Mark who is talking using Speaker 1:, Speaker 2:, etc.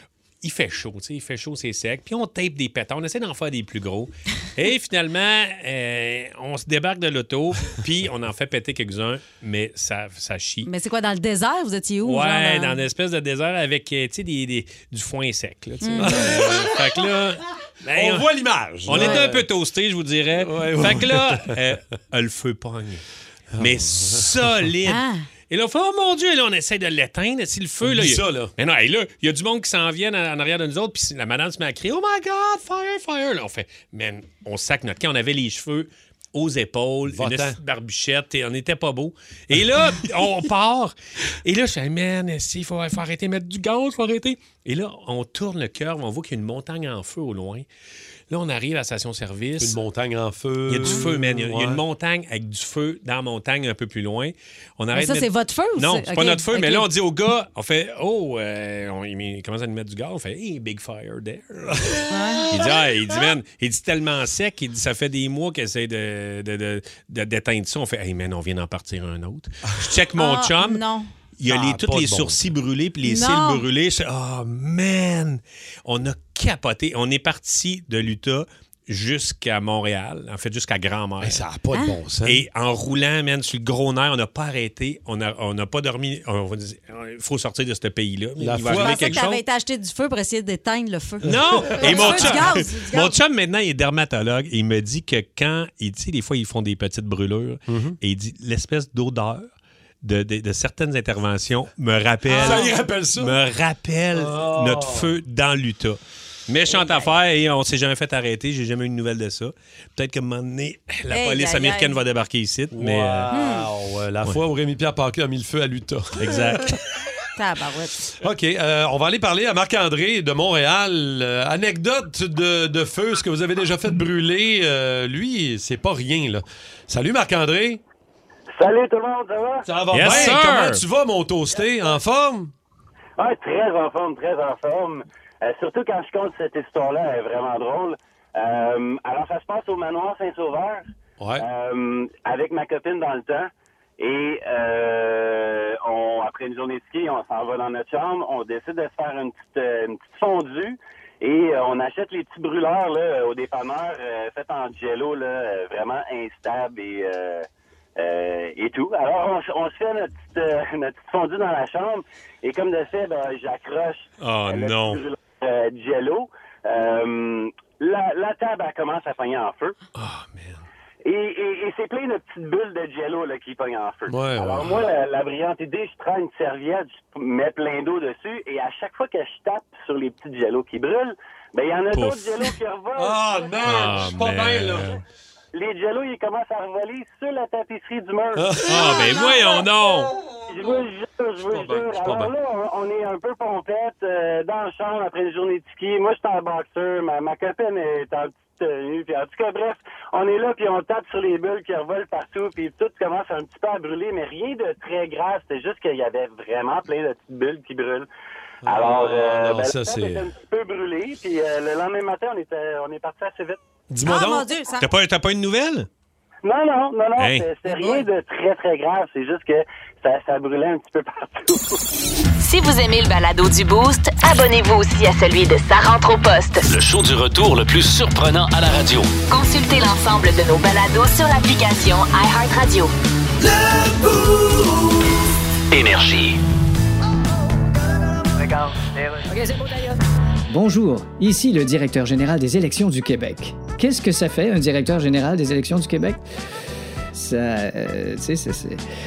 Speaker 1: Il fait chaud, tu sais, il fait chaud, c'est sec. Puis on tape des pétards, on essaie d'en faire des plus gros. Et finalement, euh, on se débarque de l'auto, puis on en fait péter quelques-uns, mais ça, ça chie.
Speaker 2: Mais c'est quoi, dans le désert? Vous étiez où?
Speaker 1: Ouais,
Speaker 2: genre, euh?
Speaker 1: dans une espèce de désert avec euh, tu sais, des, des- du foin sec. Là, tu sais. Euh, fait que là. ben,
Speaker 3: on voit l'image.
Speaker 1: on
Speaker 3: là.
Speaker 1: était un peu toasté, je vous dirais.
Speaker 3: ouais.
Speaker 1: Fait que là, euh, le feu pogne.
Speaker 3: Ah.
Speaker 1: Mais solide.
Speaker 2: Ah.
Speaker 1: Et là, on fait, oh mon Dieu, là, on essaie de l'éteindre. Si le feu, là.
Speaker 3: Oublie
Speaker 1: il y a-
Speaker 3: ça, là.
Speaker 1: Mais non, hey, là, il y a du monde qui s'en vient en, en arrière de nous autres, puis la madame se met à crier, oh my God, fire, fire. Là, on fait, man, on sac notre camp. On avait les cheveux aux épaules, une
Speaker 3: Va-t'en.
Speaker 1: petite barbichette, et on n'était pas beau. Et là, on part. Et là, je suis man, si, il faut, faut arrêter, de mettre du gaz, il faut arrêter. Et là, on tourne le cœur, on voit qu'il y a une montagne en feu au loin. Là, on arrive à la station-service.
Speaker 3: Une montagne en feu.
Speaker 1: Il y a du feu, man. Il y a, il y a
Speaker 3: Ouais.
Speaker 1: une montagne avec du feu dans la montagne un peu plus loin. On
Speaker 2: Mais
Speaker 1: arrête
Speaker 2: ça,
Speaker 1: de
Speaker 2: c'est votre feu ou
Speaker 1: Non,
Speaker 2: c'est-
Speaker 1: c'est pas
Speaker 2: OK,
Speaker 1: notre feu, mais
Speaker 2: OK.
Speaker 1: là, on dit au gars, on fait Oh, euh, on, il commence à nous mettre du gaz. On fait Hey, big fire there. il dit, ah, il dit, man, il dit tellement sec, il dit, ça fait des mois qu'il essaie de, de, de- de- d'éteindre ça. On fait Hey, man, on vient d'en partir un autre. Je check mon
Speaker 2: Ah,
Speaker 1: chum.
Speaker 2: Non.
Speaker 1: Il y a
Speaker 3: Ah,
Speaker 1: les,
Speaker 3: pas
Speaker 1: tous
Speaker 3: de
Speaker 1: les
Speaker 3: bon.
Speaker 1: sourcils brûlés puis les
Speaker 2: Non.
Speaker 1: cils brûlés. Je- oh man! On a capoté. On est parti de l'Utah jusqu'à Montréal, en fait jusqu'à Grand-Mère.
Speaker 3: Hey, Ben, ça n'a pas de bon sens.
Speaker 1: Et en roulant, man, sur le gros nerf, on n'a pas arrêté, on n'a on n'a pas dormi. On va dire, Il faut sortir de ce pays-là. Il
Speaker 3: La fois-
Speaker 1: va
Speaker 2: Je
Speaker 1: arriver
Speaker 2: pensais que
Speaker 1: quelque
Speaker 2: t'avais
Speaker 1: chose.
Speaker 2: été acheter du feu pour essayer d'éteindre le feu.
Speaker 1: Non! Et
Speaker 2: Du
Speaker 1: mon
Speaker 2: feu, du
Speaker 1: chum,
Speaker 2: gaz, du gaz.
Speaker 1: mon chum, maintenant, il est dermatologue. Et il me dit que quand, il dit, des fois, ils font des petites brûlures.
Speaker 4: Mhm.
Speaker 1: Et il dit, l'espèce d'odeur de, de- de certaines
Speaker 3: Ah,
Speaker 4: Ah.
Speaker 1: interventions me rappelle,
Speaker 3: Ça, Oh. il rappelle ça.
Speaker 1: me rappelle notre feu dans l'Utah. Méchante
Speaker 4: Oh
Speaker 1: affaire et on s'est jamais fait arrêter. J'ai jamais eu de nouvelles de ça. Peut-être qu'à un moment donné, la
Speaker 3: Aïe,
Speaker 1: police
Speaker 3: aïe,
Speaker 1: américaine
Speaker 3: aïe.
Speaker 1: va débarquer ici. Mais,
Speaker 4: Hmm.
Speaker 3: Wow, euh, la fois où Rémi-Pierre Parker a mis le feu à l'Utah.
Speaker 1: Exact.
Speaker 2: Tabarouette.
Speaker 3: OK, euh, on va aller parler à Marc-André de Montréal. Euh, anecdote de, de feu, ce que vous avez déjà fait brûler, euh, lui, c'est pas rien, là. Salut Marc-André.
Speaker 5: Salut tout le monde, ça va?
Speaker 3: Ça va bien? Comment tu vas, mon toasté? En forme?
Speaker 5: Ah, très en forme, très en forme. Euh, surtout quand je compte cette histoire-là, elle est vraiment drôle. Euh, alors, ça se passe au manoir Saint-Sauveur euh, avec ma copine dans le temps. Et euh, on, après une journée de ski, on s'en va dans notre chambre, on décide de se faire une petite, euh, une petite fondue et euh, on achète les petits brûleurs là, au dépanneur euh, faits en jello, là, euh, vraiment instable et, euh, euh, et tout. Alors, on, se- on se fait notre petite, euh, notre petite fondue dans la chambre et comme de fait, ben, j'accroche
Speaker 1: Oh
Speaker 5: le
Speaker 1: non.
Speaker 5: petit brûleur, euh, jello. Euh, la, la table, elle commence à pogner en feu. Et, et- et c'est plein de petites bulles de jello là, qui pognent en feu.
Speaker 3: Ouais,
Speaker 5: Alors
Speaker 3: ouais.
Speaker 5: moi, la, la brillante idée, je prends une serviette, je mets plein d'eau dessus, et à chaque fois que je tape sur les petits jello qui brûlent, ben il y en a
Speaker 3: Pouf.
Speaker 5: d'autres jello qui revolent.
Speaker 3: Ah, non, je suis pas Ah, bien, là. man.
Speaker 5: Les jello, ils commencent à revoler sur la tapisserie du mur.
Speaker 1: Ah, ben voyons donc!
Speaker 5: Je vous jure, je vous jure.
Speaker 1: je suis pas
Speaker 5: Alors
Speaker 1: bien.
Speaker 5: là, on- on est un peu pompette euh, dans la chambre après une journée de ski. Moi, j'étais en boxeur, ma, ma copine est en petite tenue. Puis en tout cas, bref, on est là, puis on tape sur les bulles qui revolent partout, puis tout commence un petit peu à brûler, mais rien de très grave. C'était juste qu'il y avait vraiment plein de petites bulles qui brûlent.
Speaker 1: Ah,
Speaker 5: Alors, euh,
Speaker 3: non,
Speaker 5: ben,
Speaker 3: ça,
Speaker 5: le
Speaker 3: c'est-
Speaker 5: top était un petit peu brûlé, puis euh, le lendemain matin, on, était, on est parti assez vite.
Speaker 1: Dis-moi
Speaker 5: Ah,
Speaker 1: donc.
Speaker 5: mon Dieu, ça-
Speaker 1: T'as pas, Hein? t'as pas une nouvelle?
Speaker 5: Non, non, non, non,
Speaker 1: Hey.
Speaker 5: c'est- c'est rien de très, très grave. C'est juste que ça, ça brûlait un petit peu partout.
Speaker 6: Si vous aimez le balado du Boost, abonnez-vous aussi à celui de Sa rentre au poste.
Speaker 7: Le show du retour le plus surprenant à la radio.
Speaker 6: Consultez l'ensemble de nos balados sur l'application iHeartRadio.
Speaker 7: Énergie.
Speaker 8: Eh, Bonjour, ici le directeur général des élections du Québec. Qu'est-ce que ça fait, un directeur général des élections du Québec? Ça. euh, tu sais, c'est- c'est.